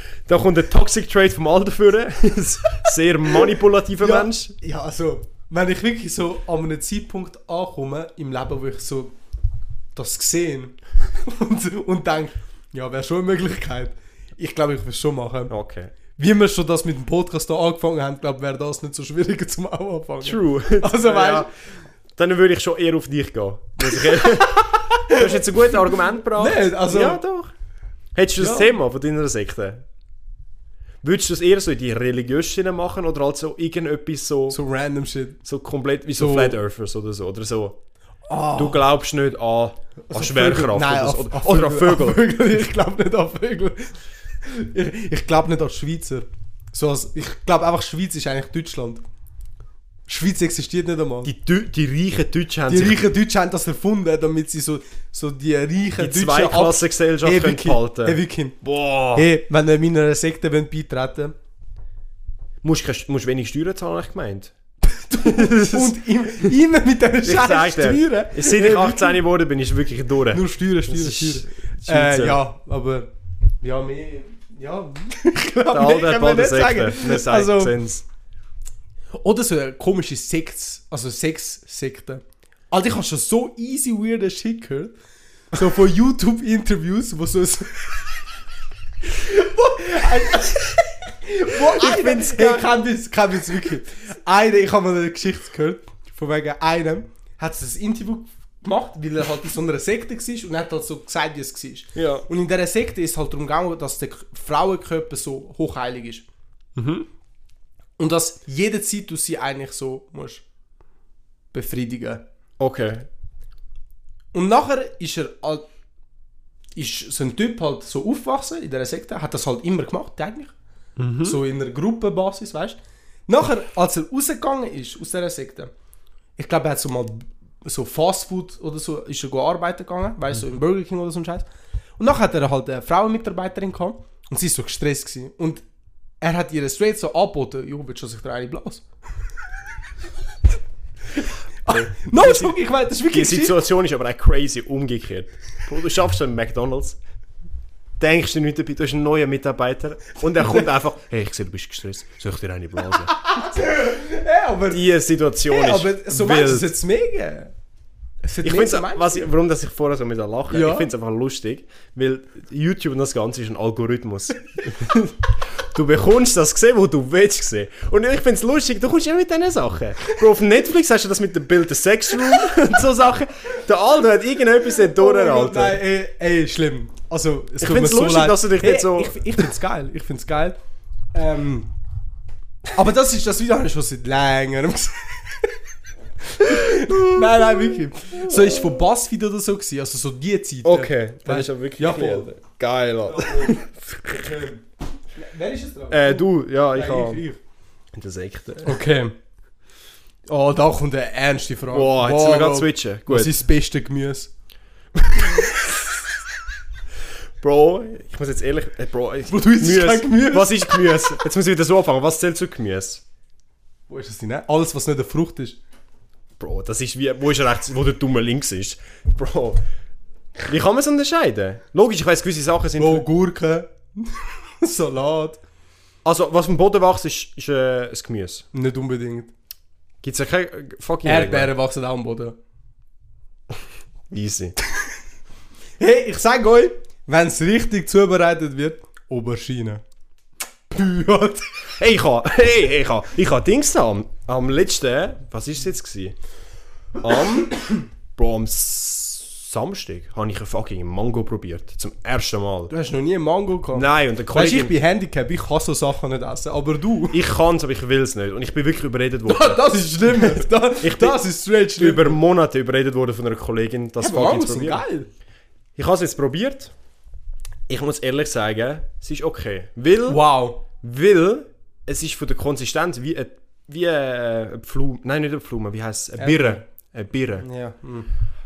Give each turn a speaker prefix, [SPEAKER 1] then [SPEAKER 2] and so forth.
[SPEAKER 1] Da kommt der Toxic Trait vom Alter führen. Sehr manipulativer
[SPEAKER 2] Ja.
[SPEAKER 1] Mensch.
[SPEAKER 2] Ja, also, wenn ich wirklich so an einem Zeitpunkt ankomme im Leben, wo ich so das gesehen und, und denke, ja, wäre schon eine Möglichkeit. Ich glaube, ich würde es schon machen.
[SPEAKER 1] Okay.
[SPEAKER 2] Wie wir schon das mit dem Podcast hier angefangen haben, glaube ich, wäre das nicht so schwierig zum auch anfangen.
[SPEAKER 1] True.
[SPEAKER 2] Also, weißt
[SPEAKER 1] Ja. Dann würde ich schon eher auf dich gehen. Muss ich ehrlich- du hast jetzt ein gutes Argument gebracht.
[SPEAKER 2] Nein, also-
[SPEAKER 1] Ja, doch. Hättest du das
[SPEAKER 2] Ja.
[SPEAKER 1] Thema von deiner Sekte? Würdest du das eher so in die religiöse Schiene machen oder halt so irgendetwas so, so,
[SPEAKER 2] so random shit.
[SPEAKER 1] komplett wie so,
[SPEAKER 2] so-
[SPEAKER 1] Flat Earthers oder so? Oder so.
[SPEAKER 2] Ah. Also
[SPEAKER 1] Du glaubst nicht an, an Schwerkraft
[SPEAKER 2] Nein,
[SPEAKER 1] oder, so,
[SPEAKER 2] an-
[SPEAKER 1] oder, oder an Vögel.
[SPEAKER 2] Ich glaube nicht an Vögel. Ich, ich glaube nicht an Schweizer. So als, ich glaube einfach, Schweiz ist eigentlich Deutschland. Schweiz existiert nicht einmal. Die,
[SPEAKER 1] Die, Deu- die reichen Deutschen haben sich
[SPEAKER 2] reichen Deutschen haben das erfunden, damit sie so, so die reichen
[SPEAKER 1] die Zweiklassengesellschaft
[SPEAKER 2] hey,
[SPEAKER 1] hey,
[SPEAKER 2] wirklich,
[SPEAKER 1] behalten
[SPEAKER 2] hey, wirklich.
[SPEAKER 1] Boah.
[SPEAKER 2] Hey, wenn ihr meiner Sekte wollt beitreten
[SPEAKER 1] Musst, kein- musst wenig Steuern zahlen, habe ich gemeint.
[SPEAKER 2] und im, immer mit diesen
[SPEAKER 1] Ich sag
[SPEAKER 2] scheiß Steuern.
[SPEAKER 1] dir, seit ich 18 geworden bin, ist wirklich durch.
[SPEAKER 2] Nur Steuern, Steuern,
[SPEAKER 1] Das ist-
[SPEAKER 2] Steuern.
[SPEAKER 1] Schweizer.
[SPEAKER 2] Äh, ja, aber... Ja, mehr... Ja, ich glaube,
[SPEAKER 1] Der
[SPEAKER 2] mehr
[SPEAKER 1] Alter
[SPEAKER 2] kann
[SPEAKER 1] hat
[SPEAKER 2] man
[SPEAKER 1] bald eine
[SPEAKER 2] nicht
[SPEAKER 1] Sekte.
[SPEAKER 2] sagen.
[SPEAKER 1] Eine
[SPEAKER 2] Also,
[SPEAKER 1] Sekte.
[SPEAKER 2] Oder so eine komische Sekts, also Sex-Sekte. Alter, ich habe schon so easy weirden Shit gehört. So von YouTube-Interviews, wo so ein... wo, ein, wo oh, ich bin's, hey, kein Witz, kein Witz, wirklich. Einer, ich habe mal eine Geschichte gehört, von wegen einem hat es ein Interview gemacht, weil er halt in so einer Sekte war und hat halt so gesagt, wie es war.
[SPEAKER 1] Ja.
[SPEAKER 2] Und in dieser Sekte ist es halt darum gegangen, dass der K- Frauenkörper so hochheilig ist. Und dass jede Zeit du sie eigentlich so musst befriedigen.
[SPEAKER 1] Okay.
[SPEAKER 2] Und nachher ist er halt, ist so ein Typ halt so aufgewachsen in dieser Sekte, hat das halt immer gemacht eigentlich.
[SPEAKER 1] Mhm.
[SPEAKER 2] So in einer Gruppenbasis, weißt du. Nachher, als er rausgegangen ist aus dieser Sekte, ich glaube, er hat so mal so Fastfood oder so, ist er go arbeiten gegangen, weißt du,
[SPEAKER 1] Mhm.
[SPEAKER 2] so im Burger King oder so ein Scheiß. Und nachher hat er halt eine Frauenmitarbeiterin gehabt und sie ist so gestresst gewesen. Und er hat ihr straight so angeboten, jo, willst du, dass ich dir eine blase? Ah, no, joke, ich meine, das ist
[SPEAKER 1] Die
[SPEAKER 2] wirklich shit.
[SPEAKER 1] Situation ist aber auch crazy umgekehrt. Bro, du schaffst einen McDonalds, denkst du nicht dabei, du hast einen neuen Mitarbeiter und er kommt einfach, hey, ich sehe, du bist gestresst, soll ich dir eine Blase?
[SPEAKER 2] Ja, aber,
[SPEAKER 1] Diese Situation
[SPEAKER 2] ja,
[SPEAKER 1] ist
[SPEAKER 2] aber so
[SPEAKER 1] wild.
[SPEAKER 2] meinst du es jetzt mega. Es hat
[SPEAKER 1] Ich
[SPEAKER 2] mega
[SPEAKER 1] find's,
[SPEAKER 2] so meinst
[SPEAKER 1] was
[SPEAKER 2] du.
[SPEAKER 1] ich, warum dass ich vorher so mit lachen
[SPEAKER 2] Ja.
[SPEAKER 1] ich finde es einfach lustig, weil YouTube und das Ganze ist ein Algorithmus. du bekommst das gesehen, wo du willst sehen. Und ich finde es lustig, du kommst immer mit diesen Sachen. Bro, auf Netflix hast du das mit dem Bild der Sexroom und so Sachen. Der Aldo hat irgendetwas nicht
[SPEAKER 2] Oh
[SPEAKER 1] durch,
[SPEAKER 2] mein Gott,
[SPEAKER 1] Alter.
[SPEAKER 2] Nein, ey, ey, schlimm. Also, es ich
[SPEAKER 1] find's lustig, dass du dich nicht so-
[SPEAKER 2] Ich, ich find's geil, ich find's geil. Ähm, aber das ist das Video, habe ich schon seit längerem gesehen. nein, nein, wirklich. So ist von Buzzfeed oder so gewesen, also so die Zeit.
[SPEAKER 1] Okay, das ist aber wirklich
[SPEAKER 2] Ja,
[SPEAKER 1] clear.
[SPEAKER 2] voll.
[SPEAKER 1] geil, Alter.
[SPEAKER 2] Ähm, Wer ist es dran?
[SPEAKER 1] Äh, du, ja, ich
[SPEAKER 2] Nein,
[SPEAKER 1] habe
[SPEAKER 2] ich.
[SPEAKER 1] das echt. äh,
[SPEAKER 2] Okay. Oh, da kommt eine ernste Frage.
[SPEAKER 1] Boah, jetzt sind wir gerade
[SPEAKER 2] Rob,
[SPEAKER 1] switchen.
[SPEAKER 2] Was
[SPEAKER 1] Gut.
[SPEAKER 2] ist das beste Gemüse?
[SPEAKER 1] Bro, ich muss jetzt ehrlich. Äh, Bro, ich,
[SPEAKER 2] Bro, du isst kein Gemüse.
[SPEAKER 1] Was ist Gemüse? Jetzt muss ich wieder so anfangen. Was zählt zu Gemüse?
[SPEAKER 2] Wo ist das denn? ne? Alles, was nicht eine Frucht ist.
[SPEAKER 1] Bro, das ist wie, wo ist rechts, wo der dumme links ist. Bro, wie kann man es unterscheiden? Logisch, ich weiß, gewisse Sachen sind.
[SPEAKER 2] Bro, Gurke, Salat.
[SPEAKER 1] Also, was vom Boden wächst, ist, ist äh, ein Gemüse.
[SPEAKER 2] Nicht unbedingt.
[SPEAKER 1] Gibt es ja keine äh, fucking
[SPEAKER 2] Erdbeeren wachsen auch am Boden.
[SPEAKER 1] Regeln? Easy.
[SPEAKER 2] Hey, ich sag euch, wenn es richtig zubereitet wird, Aubergine. Pyat.
[SPEAKER 1] Hey, ich habe, hey, hey, ich habe, ich habe Dings da am, am letzten, was ist es jetzt gewesen? Am, Bro, am S- Samstag habe ich einen fucking Mango probiert. Zum ersten Mal.
[SPEAKER 2] Du hast noch nie einen Mango gehabt.
[SPEAKER 1] Nein, und der
[SPEAKER 2] Weißt du, ich
[SPEAKER 1] Kollege,
[SPEAKER 2] bin Handicap, ich kann so Sachen nicht essen, aber du.
[SPEAKER 1] ich kann es, aber ich will es nicht. Und ich bin wirklich überredet worden.
[SPEAKER 2] Das ist schlimm. Das,
[SPEAKER 1] Ich bin-
[SPEAKER 2] das ist straight schlimm.
[SPEAKER 1] über Monate überredet worden von einer Kollegin, das
[SPEAKER 2] Aber
[SPEAKER 1] fucking
[SPEAKER 2] Mangos
[SPEAKER 1] zu
[SPEAKER 2] sind
[SPEAKER 1] probieren.
[SPEAKER 2] geil.
[SPEAKER 1] Ich habe es jetzt probiert. Ich muss ehrlich sagen, es ist okay. Weil,
[SPEAKER 2] Wow.
[SPEAKER 1] weil es ist von der Konsistenz wie ein wie ein Pflume. Nein, nicht ein Pflume, wie heißt es? Eine Birre. Eine Birre.
[SPEAKER 2] Ja.